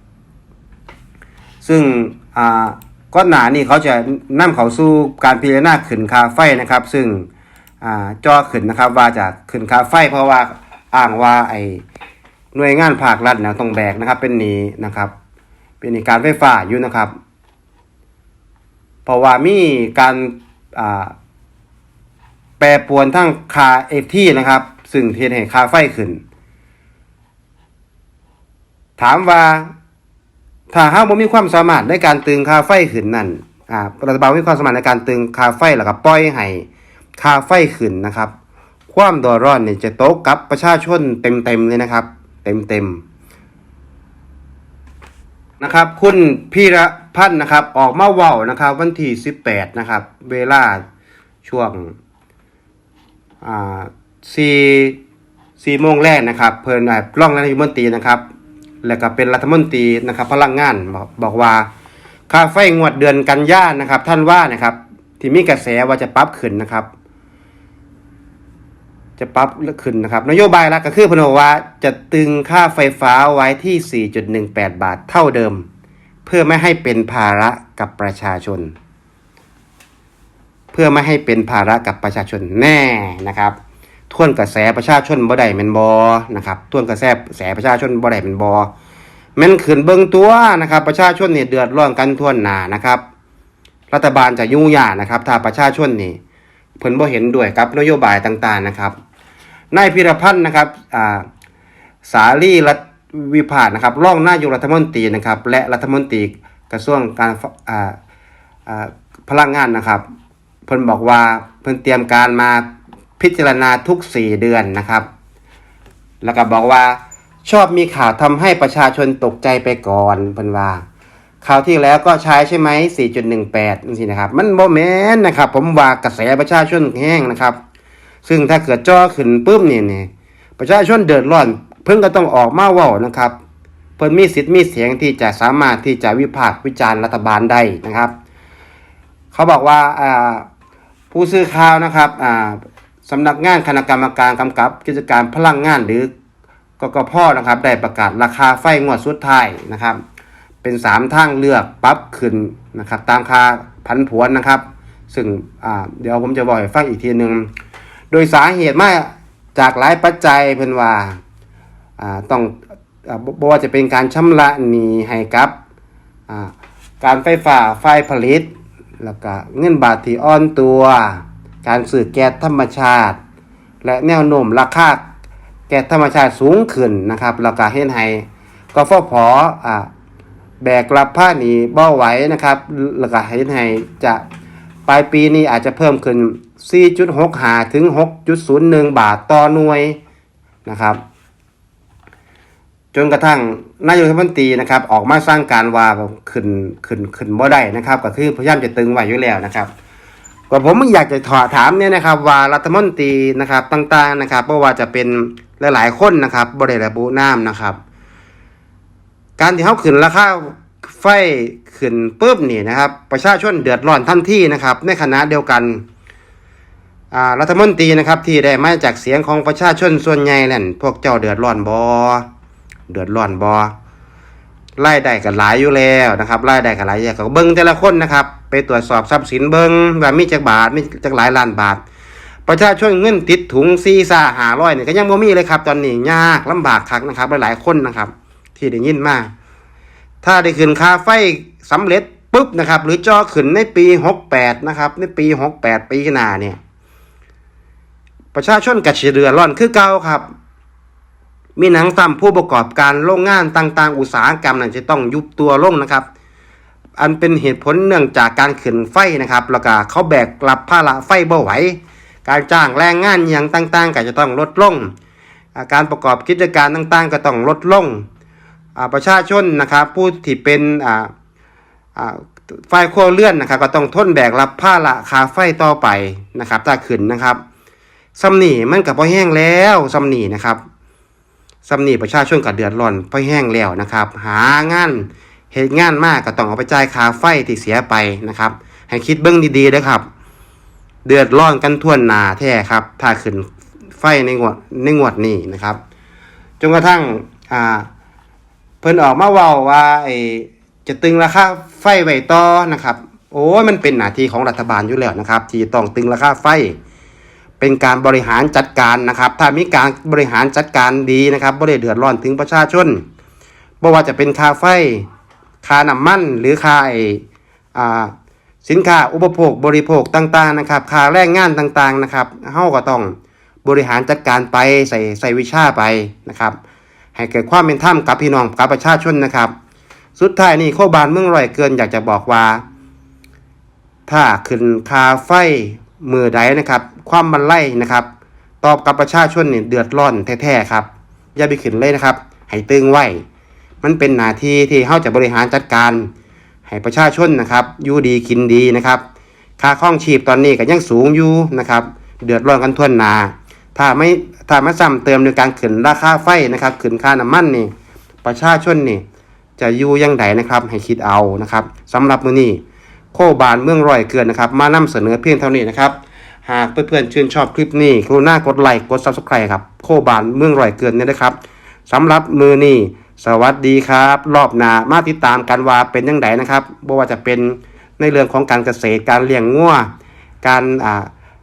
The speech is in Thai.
ซึ่งอ่าก้อนหนานี่เขาจะนำเขาสู่การพิจารณาขึ้นค่าไฟนะครับ ซึ่งอ่าจอขึ้นนะครับว่าจะขึ้นค่าไฟ เพราะว่าอ้างว่าไอหน่วยงานภาครัฐเนี่ยต้องแบกนะครับ เป็นหนี้นะครับ เป็นหนี้การไฟฟ้าอยู่นะครับ เพราะว่ามีการแปรปวนทั้งค่าเอฟทีนะครับ ซึ่งเทนให้ค่าไฟขึ้น ถามว่าถ้าห้าบ่มีความสามารถในการตึงค่าไฟขึ้นนั่นอ่ารัฐบาลมีความสามารถในการตึงค่าไฟแล้วก็ปล่อยให้ค่าไฟขึ้นนะครับ ความดอร้อนเนี่ยจะตกกับประชาชนเต็มๆเลยนะครับ เต็มๆ นะครับ คุณพีระพันธ์นะครับ ออกมาเว้านะครับ วันที่18นะครับ เวลาช่วงอ่า4 4โมงแรกนะครับ เพิ่นอ่าร่องรัฐมนตรีนะครับ แล้วก็เป็นรัฐมนตรีนะครับ พลังงานบอกบอกว่าค่าไฟงวดเดือนกันยานนะครับ ท่านว่านะครับ ที่มีกระแสว่าจะปรับขึ้นนะครับ จะปรับขึ้นนะครับ นโยบายหลักก็คือพนบอกว่าจะตึงค่าไฟฟ้าไว้ที่ 4.18 บาทเท่าเดิม เพื่อไม่ให้เป็นภาระกับประชาชน เพื่อไม่ให้เป็นภาระกับประชาชนแน่นะครับท่วนกระแสประชาชนบ่ได้แม่นบอนะครับท่วนกระแสแสประชาชนบ่ได้แม่นบอแม่นขึ้นเบิ่งตัวนะครับ ประชาชนเนี่ยเดือดร้อนกันทั่วหน้านะครับ รัฐบาลจะยุ่งยากนะครับ ถ้าประชาชนนี่เพิ่นบ่เห็นด้วยกับนโยบายต่างๆนะครับ นายพิรพันธ์นะครับสาลีรัฐวิพากษ์นะครับรองนายกรัฐมนตรีนะครับ และรัฐมนตรีกระทรวงการฟอ่าอ่าพลังงานนะครับเพิ่นบอกว่าเพิ่นเตรียมการมาพิจารณาทุก 4 เดือนนะครับ แล้วก็บอกว่าชอบมีข่าวทำให้ประชาชนตกใจไปก่อนเพิ่นว่าข่าวที่แล้วก็ใช้ใช่ไหม4.18นี่สินะครับ มันบ่แม่นนะครับ ผมว่ากระแสประชาชนแห้งนะครับ ซึ่งถ้าเกิดจ่อขึ้นปุ๊บนี่นี่ประชาชนเดือดร้อน เพิ่นก็ต้องออกมาว้านะครับ เพิ่นมีสิทธิ์มีเสียงที่จะสามารถที่จะวิพากษ์วิจารณ์รัฐบาลได้นะครับ เขาบอกว่าผู้สื่อข่าวนะครับสำนักงานคณะกรรมการกำกับกิจการพลังงานหรือกกพนะครับ ได้ประกาศราคาไฟงวดสุดท้ายนะครับ เป็นสามทางเลือกปรับขึ้นนะครับ ตามค่าพันผวนนะครับ ซึ่งเดี๋ยวผมจะบอกให้ฟังอีกทีหนึ่ง โดยสาเหตุมาจากหลายปัจจัยเพิ่นว่าต้องบ่บ่ว่าจะเป็นการชำระหนี้ให้กับการไฟฟ้าไฟผลิต แล้วก็เงินบาทที่อ่อนตัว การสื่อแก๊สธรรมชาติ และแนวโน้มราคาแก๊สธรรมชาติสูงขึ้นนะครับแล้วก็เฮ็ดให้กฟผอ่าแบกรับผ้าหนีบ่ไหวนะครับแล้วก็เห็นให้จะปลายปีนี้อาจจะเพิ่มขึ้น 4.65ถึง 6.01 บาทต่อหน่วยนะครับ จนกระทั่งนายกรัฐมนตรีนะครับ ออกมาสร้างการว่าขึ้นขึ้นขึ้นบ่ได้นะครับ ก็คือพยายามจะตึงไว้อยู่แล้วนะครับก็ผมอยากจะถอถามเนี่ยนะครับ ว่ารัฐมนตรีนะครับต่างๆนะครับเพราะว่าจะเป็นหลายๆคนนะครับบ่ได้ระบุนามนะครับ การที่เขาขึ้นราคาไฟขึ้นปุ๊บนี่นะครับ ประชาชนเดือดร้อนทันทีนะครับ ในขณะเดียวกัน รัฐมนตรีนะครับที่ได้มาจากเสียงของประชาชนส่วนใหญ่นั่นพวกเจ้าเดือดร้อนบอเดือดร้อนบอรายได้กันหลายอยู่แล้วนะครับรายได้กันหลายอย่างก็เบิ้งแต่ละคนนะครับ ไปตรวจสอบทรัพย์สินเบิ้งว่ามีจักบาทมีจักหลายล้านบาท ประชาชนเงินติดถุงซีซ่าหาร้อยเนี่ยก็ยังบ่มีเลยครับ ตอนนี้ยากลำบากคักนะครับหลายๆคนนะครับ ที่ได้ยินมาถ้าได้ขึ้นค่าไฟสำเร็จปุ๊บนะครับ หรือจอขึ้นในปีหกแปดนะครับ ในปีหกแปดปีหน้าเนี่ย ประชาชนกัดเดือร้อนคือเก่าครับ มีหนังซ้ำผู้ประกอบการโรงงานต่างๆ อุตสาหกรรมนั้นจะต้องยุบตัวลงนะครับ อันเป็นเหตุผลเนื่องจากการขึ้นไฟนะครับ แล้วก็เขาแบกรับภาระไฟบ่ไหวการจ้างแรงงานอย่างต่างๆ ก็จะต้องลดลงอ่าการประกอบกิจการต่างๆ ก็ต้องลดลงอ่าประชาชนนะครับผู้ที่เป็นอ่าอ่าฝ่ายครัวเรือนนะครับ ก็ต้องทนแบกรับภาระคาไฟต่อไปนะครับถ้าขึ้นนะครับ สำนีมันกับพอแห้งแล้วสำนีนะครับสำนีประชาชนก็เดือดร้อนพอแห้งแล้วนะครับ หางานเหตุงานมากก็ต้องเอาไปจ่ายค่าไฟที่เสียไปนะครับ ให้คิดเบื้องดีๆนะครับ เดือดร้อนกันทั่วหนาแท้ครับ ถ้าขึ้นไฟในงวดในงวดนี้นะครับจนกระทั่งอ่าเพิ่นออกมาเว้าว่าไอจะตึงราคาไฟไว้ต่อนะครับ โอ้ยมันเป็นหน้าที่ของรัฐบาลอยู่แล้วนะครับ ที่ต้องตึงราคาไฟ เป็นการบริหารจัดการนะครับ ถ้ามีการบริหารจัดการดีนะครับบ่ได้เดือดร้อนถึงประชาชนบ่ว่าจะเป็นค่าไฟค่าน้ำมันหรือค่าไอสินค้าอุปโภคบริโภคต่างๆนะครับค่าแรงงานต่างๆนะครับเฮาก็ต้องบริหารจัดการไปใส่ใส่วิชาไปนะครับ ให้เกิดความเป็นธรรมกับพี่น้องกับประชาชนนะครับ สุดท้ายนี่โคบานเมืองร้อยเกินอยากจะบอกว่า ถ้าขึ้นคาไฟ มือใดนะครับ ความมันไล่นะครับ ตอบกับประชาชนเนี่ยเดือดร้อนแท้ๆครับ อย่าไปขึ้นเลยนะครับ ให้ตึงไว้ มันเป็นหน้าที่ที่เขาจะบริหารจัดการ ให้ประชาชนนะครับอยู่ดีกินดีนะครับ ค่าข้องชีพตอนนี้ก็ยังสูงอยู่นะครับ เดือดร้อนกันทั่วหนา ถ้าไม่ถ้าไมาซ้ำเติมในการขึ้นราคาไฟนะครับขึ้นค่าน้ำมันนี่ประชาชนนี่จะอยู่ยังไงนะครับ ให้คิดเอานะครับสำหรับมื้อนี้ คบานเมืองร้อยเกินนะครับมานำเสนอเพียงเท่านี้นะครับหากเพื่อนๆชื่นชอบคลิปนี้กรุณากดไลค์กด Subscribe ครับโคบานเมืองร้อยเกินเนี่ยนะครับสำหรับมือนี้สวัสดีครับ รอบหน้ามาติดตามกันว่าเป็นยังไงนะครับบ่ว่าจะเป็นในเรื่องของการเกษตรการเลี้ยงงัวการอ่า